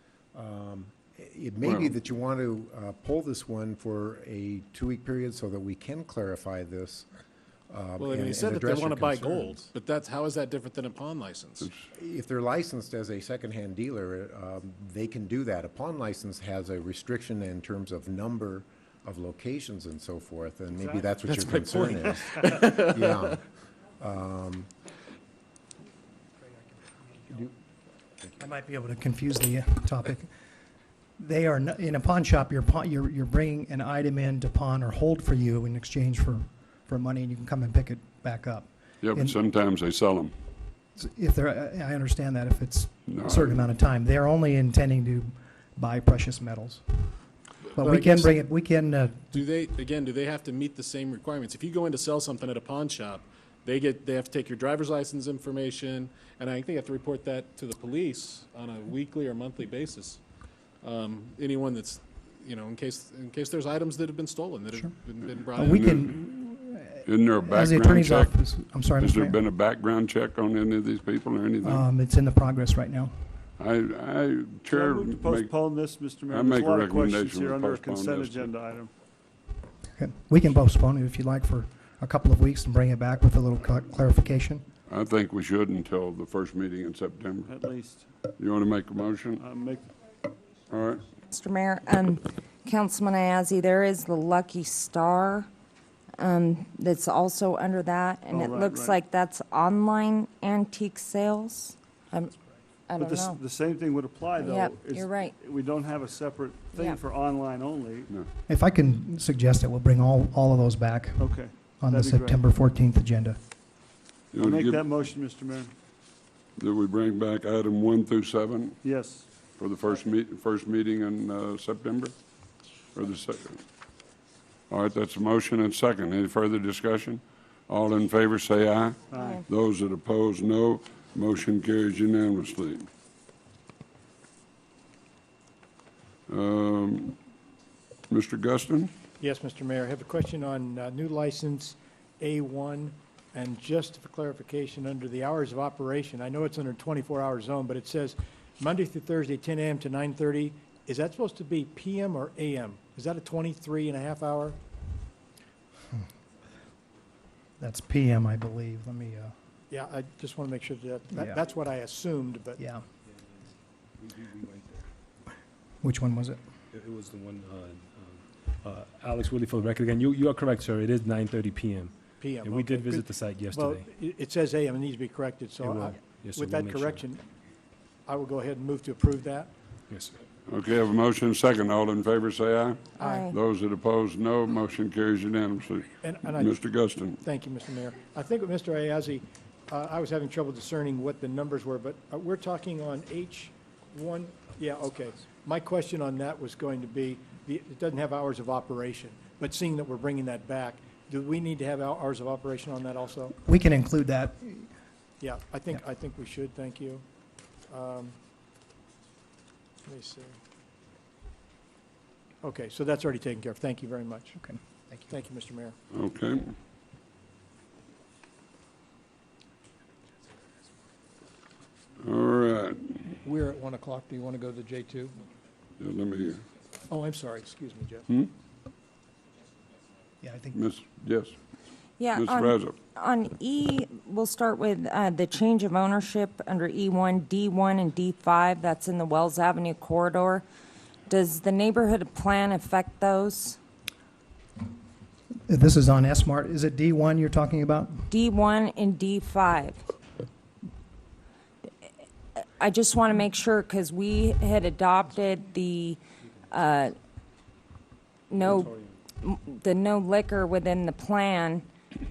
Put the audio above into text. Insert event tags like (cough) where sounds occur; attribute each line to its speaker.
Speaker 1: Um, It may be that you want to uh, pull this one for a two-week period so that we can clarify this. um,
Speaker 2: Well, I mean,
Speaker 1: and-
Speaker 2: he
Speaker 1: and
Speaker 2: said that they
Speaker 1: address your
Speaker 2: want to buy
Speaker 1: concerns.
Speaker 2: gold, but that's, how is that different than a pawn license?
Speaker 1: If they're licensed as a secondhand dealer, um, they can do that. A pawn license has a restriction in terms of number of locations and so forth, and maybe that's what your
Speaker 2: That's my
Speaker 1: concern is.
Speaker 2: (laughs)
Speaker 1: Yeah.
Speaker 3: I might be able to confuse the uh, topic. They are, no- in a pawn shop, you're pawn, you're, you're bringing an item in to pawn or hold for you in exchange for, for money, and you can come and pick it back up.
Speaker 4: Yeah, but
Speaker 3: And-
Speaker 4: sometimes they sell them.
Speaker 3: So If they're, I I understand that if it's
Speaker 4: No.
Speaker 3: a certain amount of time, they're only intending to buy precious metals. But
Speaker 2: But I
Speaker 3: we can
Speaker 2: guess-
Speaker 3: bring it, we can, uh,
Speaker 2: Do they, again, do they have to meet the same requirements? If you go in to sell something at a pawn shop, they get, they have to take your driver's license information, and I think they have to report that to the police on a weekly or monthly basis. Um, Anyone that's, you know, in case, in case there's items that have been stolen, that have been been brought in.
Speaker 3: we can,
Speaker 4: Isn't there a
Speaker 3: as the
Speaker 4: background
Speaker 3: attorney's
Speaker 4: check?
Speaker 3: office, I'm sorry,
Speaker 4: Has
Speaker 3: Mr.
Speaker 4: there
Speaker 3: Mayor.
Speaker 4: been a background check on any of these people or anything?
Speaker 3: Um, it's in the progress right now.
Speaker 4: I, I,
Speaker 5: Can I
Speaker 4: Chair,
Speaker 5: move to
Speaker 4: make-
Speaker 5: postpone this, Mr.
Speaker 4: I
Speaker 5: Mayor? There's
Speaker 4: make
Speaker 5: a
Speaker 4: a
Speaker 5: lot of questions
Speaker 4: recommendation we
Speaker 5: here under a
Speaker 4: postpone
Speaker 5: consent
Speaker 4: this.
Speaker 5: agenda item.
Speaker 3: Okay. We can postpone it if you like for a couple of weeks and bring it back with a little cla- clarification.
Speaker 4: I think we should until the first meeting in September.
Speaker 5: At least,
Speaker 4: You want to make a motion?
Speaker 5: I make,
Speaker 4: All right.
Speaker 6: Mr. Mayor, um, Councilman Ayazi, there is the Lucky Star, um, that's also under that, and
Speaker 5: Oh,
Speaker 6: it
Speaker 5: right,
Speaker 6: looks
Speaker 5: right.
Speaker 6: like that's online antique sales. Um, I
Speaker 5: but
Speaker 6: don't
Speaker 5: this,
Speaker 6: know.
Speaker 5: the same thing would apply, though.
Speaker 6: Yep,
Speaker 5: is
Speaker 6: you're right.
Speaker 5: We don't have a separate thing
Speaker 6: Yep.
Speaker 5: for online only.
Speaker 3: If I can suggest it, we'll bring all, all of those back
Speaker 5: Okay.
Speaker 3: on the
Speaker 5: Oh, That'd be great.
Speaker 3: September 14th agenda.
Speaker 4: You
Speaker 5: I'll
Speaker 4: wanna
Speaker 5: make
Speaker 4: give-
Speaker 5: that motion, Mr. Mayor.
Speaker 4: That we bring back item one through seven
Speaker 5: Yes.
Speaker 4: for the first meet, first meeting in, uh, September? Or the second? All right, that's a motion and second. Any further discussion? All in favor, say aye.
Speaker 6: Aye.
Speaker 4: Those that oppose, no. Motion carries unanimously. Um, Mr. Guston?
Speaker 7: Yes, Mr. Mayor, I have a question on uh, new license A1, and just for clarification, under the hours of operation, I know it's under 24-hour zone, but it says Monday through Thursday, 10 AM to 9:30. Is that supposed to be PM or AM? Is that a 23 and a half hour?
Speaker 3: That's PM, I believe. Let me, uh,
Speaker 7: Yeah, I just want to make sure that,
Speaker 3: Yeah.
Speaker 7: that- that's what I assumed, but
Speaker 3: yeah. Which one was it?
Speaker 8: It it was the one, uh, uh, uh, Alex Willie for the record again. You, you are correct, sir. It is 9:30 PM.
Speaker 7: PM.
Speaker 8: And we did
Speaker 7: okay.
Speaker 8: visit the site
Speaker 7: Well,
Speaker 8: yesterday.
Speaker 7: it it says AM, it needs to be corrected,
Speaker 8: It
Speaker 7: so
Speaker 8: will.
Speaker 7: I-
Speaker 8: Yes, sir,
Speaker 7: with
Speaker 8: we'll
Speaker 7: that
Speaker 8: make sure.
Speaker 7: correction, I will go ahead and move to approve that.
Speaker 8: Yes, sir.
Speaker 4: Okay, have a motion second. All in favor, say aye.
Speaker 6: Aye.
Speaker 4: Those that oppose, no. Motion carries unanimously.
Speaker 7: And- and I-
Speaker 4: Mr. Guston?
Speaker 7: Thank you, Mr. Mayor. I think with Mr. Ayazi, uh, I was having trouble discerning what the numbers were, but uh, we're talking on H1, yeah, okay. My question on that was going to be, the- it doesn't have hours of operation, but seeing that we're bringing that back, do we need to have hou- hours of operation on that also?
Speaker 3: We can include that.
Speaker 7: Yeah, I think, I think we should, thank you. Um, Let me see. Okay, so that's already taken care of, thank you very much.
Speaker 3: Okay. Thank you.
Speaker 7: Thank you, Mr. Mayor.
Speaker 4: Okay. All right,
Speaker 7: We're at 1 o'clock, do you want to go to J2?
Speaker 4: Yeah, let me,
Speaker 7: Oh, I'm sorry, excuse me, Jeff.
Speaker 3: Yeah, I think
Speaker 4: Miss, yes,
Speaker 6: Yeah,
Speaker 4: Ms.
Speaker 6: on-
Speaker 4: Raza.
Speaker 6: On E, we'll start with uh, the change of ownership under E E1, D1, and D5. That's in the Wells Avenue corridor. Does the neighborhood plan affect those?
Speaker 3: this is on S-Mart. Is it D1 you're talking about?
Speaker 6: D1 and D5. I just want to make sure, because we had adopted the uh, no, the no liquor within the plan,